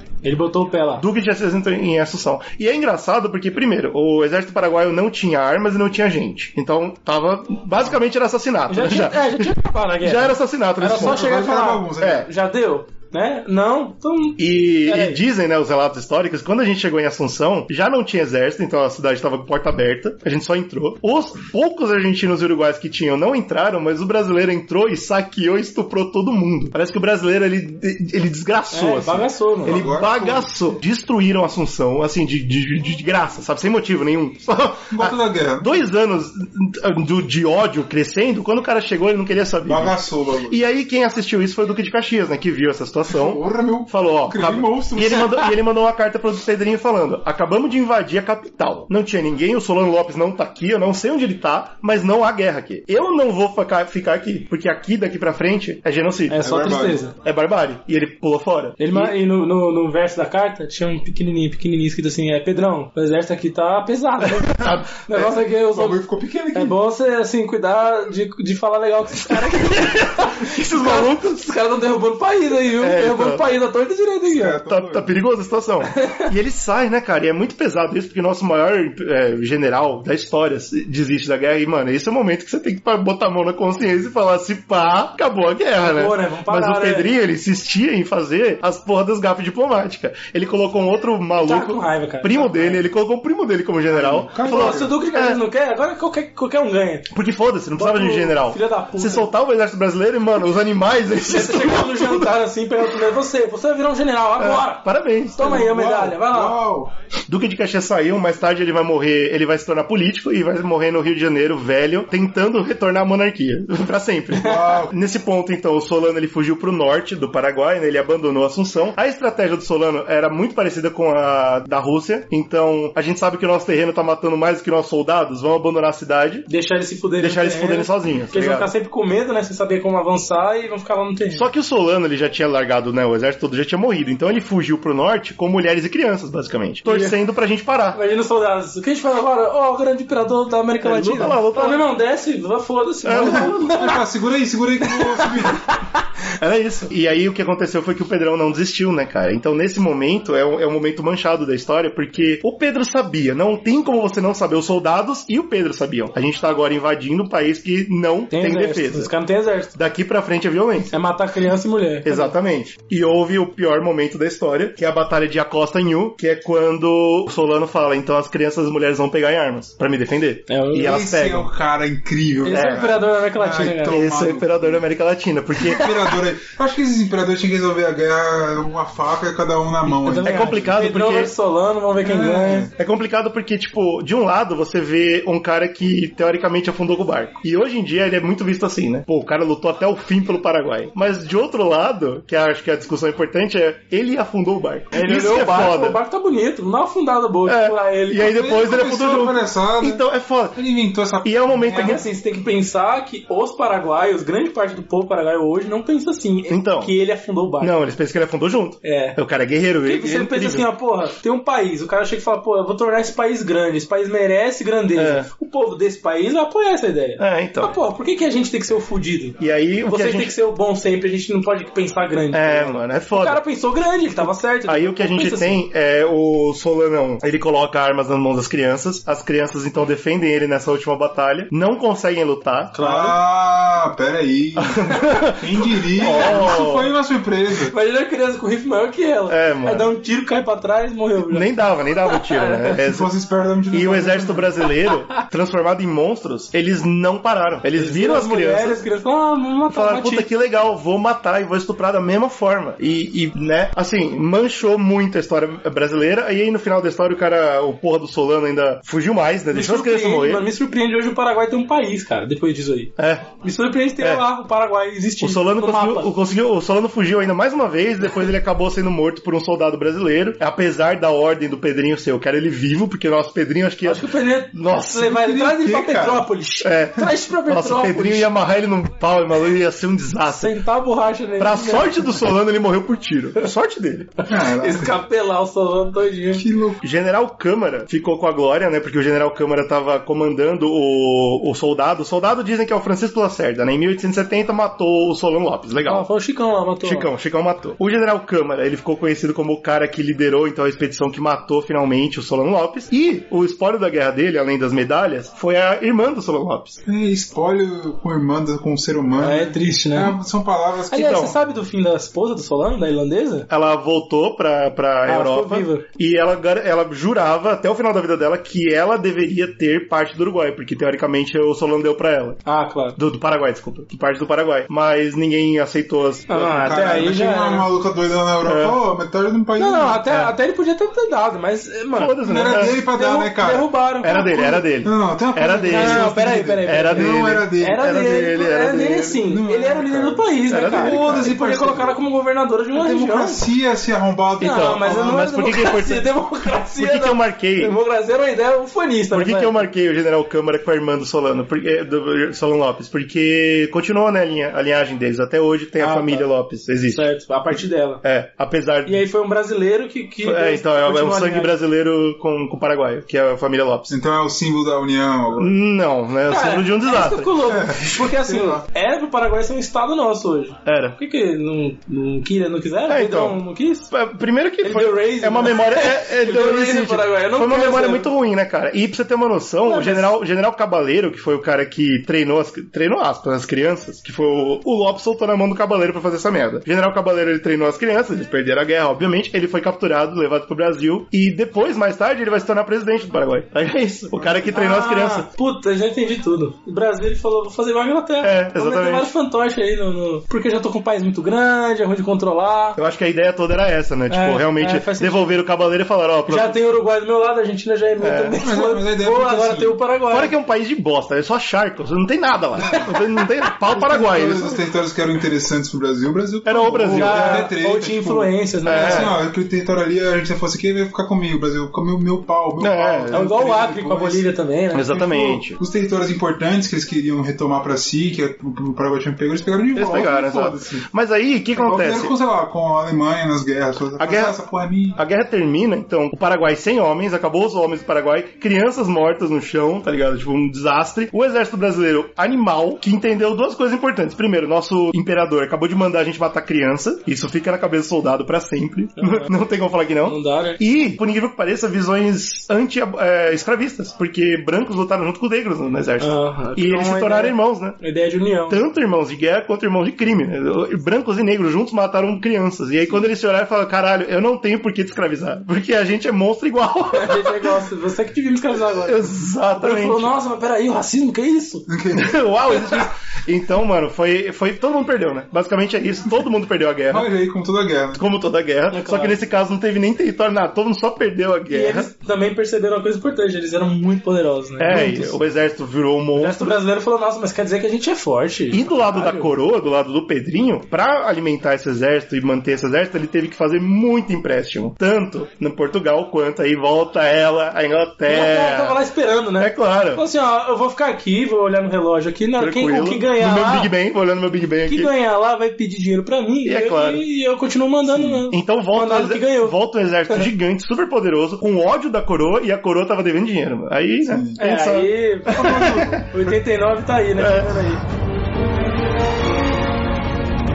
Ele botou o pé lá. Duque de Assunção em Assunção. E é engraçado porque, primeiro, o exército paraguaio não tinha armas e não tinha gente. Então, tava. Basicamente era assassinato. Já né? tinha, é, já tinha acabado na guerra. já era assassinato Era nesse só ponto. chegar e Agora falar, era bagunça, né? já deu? Né? Não? Então... E, Peraí. e dizem, né, os relatos históricos, quando a gente chegou em Assunção, já não tinha exército, então a cidade estava com porta aberta, a gente só entrou. Os poucos argentinos e uruguais que tinham não entraram, mas o brasileiro entrou e saqueou e estuprou todo mundo. Parece que o brasileiro, ele, ele desgraçou, É, assim. bagaçou, mano. Ele Agora bagaçou. Destruíram Assunção, assim, de, de, de, de graça, sabe? Sem motivo nenhum. Só Volta da guerra. dois anos do, de ódio crescendo, quando o cara chegou, ele não queria saber. Bagaçou o bagulho. E aí, quem assistiu isso foi o Duque de Caxias, né? Que viu essa situação Porra, meu. falou, ó, Criei monstros. e, ele mandou, e ele mandou uma carta pro Pedrinho falando, acabamos de invadir a capital. Não tinha ninguém, o Solano Lopes não tá aqui, eu não sei onde ele tá, mas não há guerra aqui. Eu não vou ficar, ficar aqui, porque aqui daqui pra frente é genocídio. É só barbárie. tristeza. É barbárie. E ele pulou fora. Ele, ma- e no, no, no verso da carta tinha um pequenininho, pequenininho escrito assim, é, Pedrão, o exército aqui tá pesado. Né? Sabe? O negócio é que eu O sou... bagulho ficou pequeno aqui. É bom você, assim, cuidar de, de falar legal com esses caras aqui. Esses malucos Os caras estão derrubando o país aí, viu? É, derrubando então. o país da torta direita aqui, ó. Certo. Tá, tá perigosa a situação. E ele sai, né, cara? E é muito pesado isso, porque o nosso maior é, general da história se- desiste da guerra. E, mano, esse é o momento que você tem que pa- botar a mão na consciência e falar: se pá, acabou a guerra, né? Acabou, né? Vamos parar, Mas o né? Pedrinho, ele insistia em fazer as porras das gafas diplomáticas. Ele colocou um outro Tá maluco, com raiva, cara. primo dele, ele colocou o primo dele como general. cara, Falou, Pô, se o Duque de Caxias É. não quer, agora qualquer, qualquer um ganha. porque foda-se, não precisava de um Bota o general. filho da puta. Você soltava o exército brasileiro e, mano, os animais, eles Você chegava no jantar assim, perguntando, "É você, você vai virar um general É. agora. Parabéns. Toma aí a medalha, vai lá. Uau. Duque de Caxias saiu, mais tarde ele vai morrer, ele vai se tornar político e vai morrer no Rio de Janeiro, velho, tentando retornar à monarquia, pra sempre. Uau. Nesse ponto, então, o Solano ele fugiu pro norte do Paraguai, né? ele abandonou Assunção. A estratégia do Solano era muito parecida com a da Rússia, então a gente sabe que o nosso terreno tá matando mais do que nossos soldados, vão abandonar a cidade Deixar eles se e fuderem. deixar no eles se fuderem terreno, sozinhos. Porque tá eles vão ligado? ficar sempre com medo, né? Sem saber como avançar e vão ficar lá no terreno. Só que o Solano ele já tinha largado né, o exército todo, já tinha morrido, então ele fugiu pro norte com mulheres e crianças, basicamente, torcendo pra gente parar. Imagina os soldados. O que a gente faz agora? Ó, o grande imperador da América É, Latina. luta lá, luta Ah, lá. meu irmão, desce, vá, foda-se. É, Vamos. Ah, cara, segura aí, segura aí que eu vou subir. Era isso. E aí o que aconteceu foi que o Pedrão não desistiu, né, cara? Então nesse momento é um, é um momento manchado da história, porque o Pedro sabia, não tem como você não saber, os soldados e o Pedro sabiam. A gente tá agora invadindo um país que não tem, exército. Os defesa. caras não têm exército. Daqui pra frente é violência. É matar criança e mulher. Exatamente. E houve o pior momento da história, que é a Batalha de Acosta Nhu, que é quando o Solano fala, então as crianças e as mulheres vão pegar em armas pra me defender. É, eu- e elas Esse é pegam. o cara incrível. Esse é, o cara. imperador da América Ai, Latina, tô- cara. o- Esse é o imperador da América Latina, porque imperador aí. Eu acho que esses imperadores tinham que resolver a guerra com uma faca e cada um na mão. Eu Aí. também acho. É complicado Tá Pedrão porque- versus Solano, vamos ver quem ganha. É complicado porque, tipo, de um lado você vê um cara que teoricamente afundou com o barco. E hoje em dia ele é muito visto assim, né? Pô, o cara lutou até o fim pelo Paraguai. Mas de outro lado, que acho que a discussão importante é ele afundou o barco. Ele Isso olhou é o barco, foda. o barco tá bonito, não dá uma afundada boa É, tipo, lá ele. E aí depois ele, começou afundou a junto. palhaçada. né? Então é foda. Ele inventou essa E é um momento É que que assim, você tem que pensar que os paraguaios, grande parte do povo paraguaio hoje, não pensa assim. Então. Que ele afundou o barco. Não, eles pensam que ele afundou junto. É. O cara é guerreiro. Porque ele- você ele é pensa assim, incrível. ó, porra, tem um país, o cara chega e fala, pô, eu vou tornar esse país grande, esse país merece grandeza. É. O povo desse país vai apoiar essa ideia. É, então. Mas, porra, por que, que a gente tem que ser o fudido? E aí, o que Vocês a têm que gente... ser o bom sempre, a gente não pode pensar grande. É, mano, é O foda. cara pensou grande, ele tava certo. Aí o que a Não gente pensa assim. tem é o Solanão. Ele coloca armas nas mãos das crianças. As crianças então defendem ele nessa última batalha. Não conseguem lutar. Claro. Ah, peraí. Quem diria? Oh. Isso foi uma surpresa. Imagina a criança com rifle maior que ela. É, mano. Aí dá um tiro, cai pra trás, morreu. já. Nem dava, nem dava tiro, né? É, Se fosse esperto, eu não tinha E o falado. exército brasileiro, transformado em monstros, eles não pararam. Eles, viram as mulheres, crianças as crianças falaram, ah, vamos e matar, falaram, mate. puta que legal, vou matar e vou estuprar da mesma forma. E, e, né, assim, manchou muito a história brasileira. E aí no final da história o cara, o porra do Solano ainda fugiu mais, né? Me Deixou as crianças surpreende, mano, morrer. me surpreende hoje o Paraguai ter um país, cara, depois disso aí. É, Me surpreende ter É. lá o Paraguai existindo. O Solano, no conseguiu, mapa. o, conseguiu- o Solano fugiu ainda mais uma vez, depois ele acabou sendo morto por um soldado brasileiro, apesar da ordem do Pedrinho ser, eu quero ele vivo, porque nosso Pedrinho acho que ia... Acho que o Pedrinho Nossa, levar ele, traz ele pra que, cara? Petrópolis. É. Traz pra Petrópolis. Nossa, o Pedrinho ia amarrar ele num pau, e maluco ia ser um desastre. Sentar a borracha nele. Pra né? sorte do Solano, ele morreu por tiro. Sorte dele. Caraca, Escapelar o Solano todinho. que louco. General Câmara ficou com a glória, né? Porque o General Câmara tava comandando o, o soldado. O soldado dizem que é o Francisco Lacerda, né? Em 1870 matou o Solano Lopes. Legal. Ah, foi o Chicão lá, matou. Chicão, Chicão matou. O general Câmara, ele ficou conhecido como o cara que liderou então a expedição que matou finalmente o Solano Lopes. E o espólio da guerra dele, além das medalhas, foi a irmã do Solano Lopes. É, espólio com irmã, do- com um ser humano. É, é triste, né? Ah, são palavras que. Aliás, então. você sabe do fim da esposa do Solano, da irlandesa? Ela voltou pra, pra Ah, ela Europa ficou viva. e ela, gar- ela jurava até o final da vida dela que ela deveria ter parte do Uruguai, porque teoricamente o Solano deu pra ela. Ah, claro. Do, do Paraguai, desculpa. Parte do Paraguai. Mas ninguém aceitou as. Ah, até Caralho, aí mas já. chega uma era. maluca doida lá na É. Europa, ó, metade do país. Não, não, até, É. até ele podia ter ter dado, mas, eh, mano. Foda-se, Não né? era dele pra dar, derru- né, cara? Derrubaram. Era dele, era dele. Não, não, tem uma coisa Era que dele. as Não, pessoas não, peraí, têm que peraí. entender. Era dele. Não era dele. Era, Era dele, dele, era, era dele, dele. é, sim. Não ele era era, o líder cara. do país, né, Era cara? dele, cara. Foda-se, podia colocar ela como governadora de uma região. Democracia se arrombado. Então, não, mas eu Ah, não mas era por que que é democracia. importante? democracia Por que, que não. eu marquei? Democracia era uma ideia ufanista. Por que, né? que eu marquei o General Câmara com a irmã do Solano? Porque, eh, do Solano Lopes? Porque continuou né, a, linha- a linhagem deles. Até hoje tem a Ah, família tá. Lopes, existe. Certo, a partir dela. É, apesar de. E aí foi um brasileiro que. que é, então, é, é um continuou a sangue linhagem. brasileiro com, com o Paraguai, que é a família Lopes. Então é o símbolo da União. agora. Não, né? Eu Cara, sombro de é um isso que desastre. ficou louco. Porque assim, Sei lá. era pro Paraguai ser um estado nosso hoje. Era. Por que, que não, não, queria, não quiseram? É, Pedrão então. não quis? É, Primeiro que Ele foi. deu raise, é uma né? memória. É, é, Ele deu deu raise, raise gente. pro Paraguai, eu não Foi uma quero memória ser- muito ruim, né, cara? E pra você ter uma noção, Não, o mas- general, general Cabaleiro, que foi o cara que treinou as, treinou aspas, as crianças, que foi o, o Lopes soltou na mão do Cabaleiro pra fazer essa merda. O general Cabaleiro ele treinou as crianças, eles perderam a guerra, obviamente. Ele foi capturado, levado pro Brasil. E depois, mais tarde, ele vai se tornar presidente do Paraguai. Aí é isso. O cara que treinou as Ah, crianças. Puta, já entendi tudo. O Brasil ele falou, vou fazer igual a Inglaterra. É, Vou meter exatamente. vários fantoches aí no, no- Porque eu já tô com um país muito grande, é ruim de controlar. Eu acho que a ideia toda era essa, né? Tipo, É, realmente é, faz sentido. devolver o Cabaleiro e falar, ó, pro- Já tem o Uruguai do meu lado, a Argentina já é minha É. também. Mas a- mas a ideia Pô, é muito agora assim. tem o Paraguai. Fora que é um país de bosta, é só charcos, não tem nada lá. Não tem, não tem pau Paraguai. Todos os territórios que eram interessantes pro Brasil, o Brasil. Era o Brasil. Ou, Ah, até Pra- treta, ou tinha tipo, influências, né? é. Assim, ó, aquele território ali, a gente se fosse aqui, vai ficar comigo, Brasil. Comeu meu pau, meu É, pau. é É igual o Acre com a Depois- Bolívia também, né? Exatamente. Tipo, os territórios importantes que eles queriam retomar pra si, que é o Paraguai tinha pego, eles pegaram de Eles volta. pegaram, foda-se. exato. Mas aí, o que Igual fizeram acontece? Com, sei lá, com a Alemanha nas guerras. todas. A guerra- Essa porra é minha. A guerra termina, então, o Paraguai sem homens, acabou os homens do Paraguai, crianças mortas no chão, tá ligado? Tipo, um desastre. O exército brasileiro, animal, que entendeu duas coisas importantes. Primeiro, nosso imperador acabou de mandar a gente matar criança, isso fica na cabeça do soldado pra sempre. não tem como falar que Não dá, né? E, por incrível que pareça, visões anti-escravistas, porque brancos lutaram junto com negros no exército. Aham. e eles se Uma tornaram ideia- irmãos, né? Então, é Uma ideia de união. Tanto irmãos de guerra quanto irmãos de crime. né? Brancos e negros juntos mataram crianças. E aí, quando eles se olharam, falaram: caralho, eu não tenho por que te escravizar, porque a gente é monstro igual. A gente é negócio. Você que devia me escravizar agora. Ele falou, Exatamente. nossa, mas peraí, o racismo, que é isso? Uau, existe isso. Então, mano, foi, foi. Todo mundo perdeu, né? Basicamente é isso. Todo mundo perdeu a guerra. Olha aí, como toda guerra. Como toda guerra. É Só claro. que nesse caso não teve nem território, nada. Todo mundo só perdeu a E guerra. eles também perceberam uma coisa importante, eles eram muito poderosos, né? É, Muitos. e o exército virou um O monstro. resto brasileiro falou, nossa, mas quer dizer que a gente é forte. E do lado da Caralho. coroa, do lado do Pedrinho, pra alimentar esse exército e manter esse exército, ele teve que fazer muito empréstimo. Tanto no Portugal quanto aí volta ela, a Eu tava lá Inglaterra. esperando, né? É claro. Falou assim, ó, eu vou ficar aqui, vou olhar no relógio aqui, na hora que, Tranquilo. o que ganhar No meu lá, Big Bang, vou olhando meu Big Bang que aqui. ganhar ganhar lá vai pedir dinheiro pra mim E é eu, claro. e eu continuo mandando. né? Então volta, um Mandaram exe- que ganhou. volta um exército gigante, super poderoso, com ódio da coroa, e a coroa tava devendo dinheiro. mano. Aí, né? É, pensa- aí. 89 tá aí, né? É. Peraí.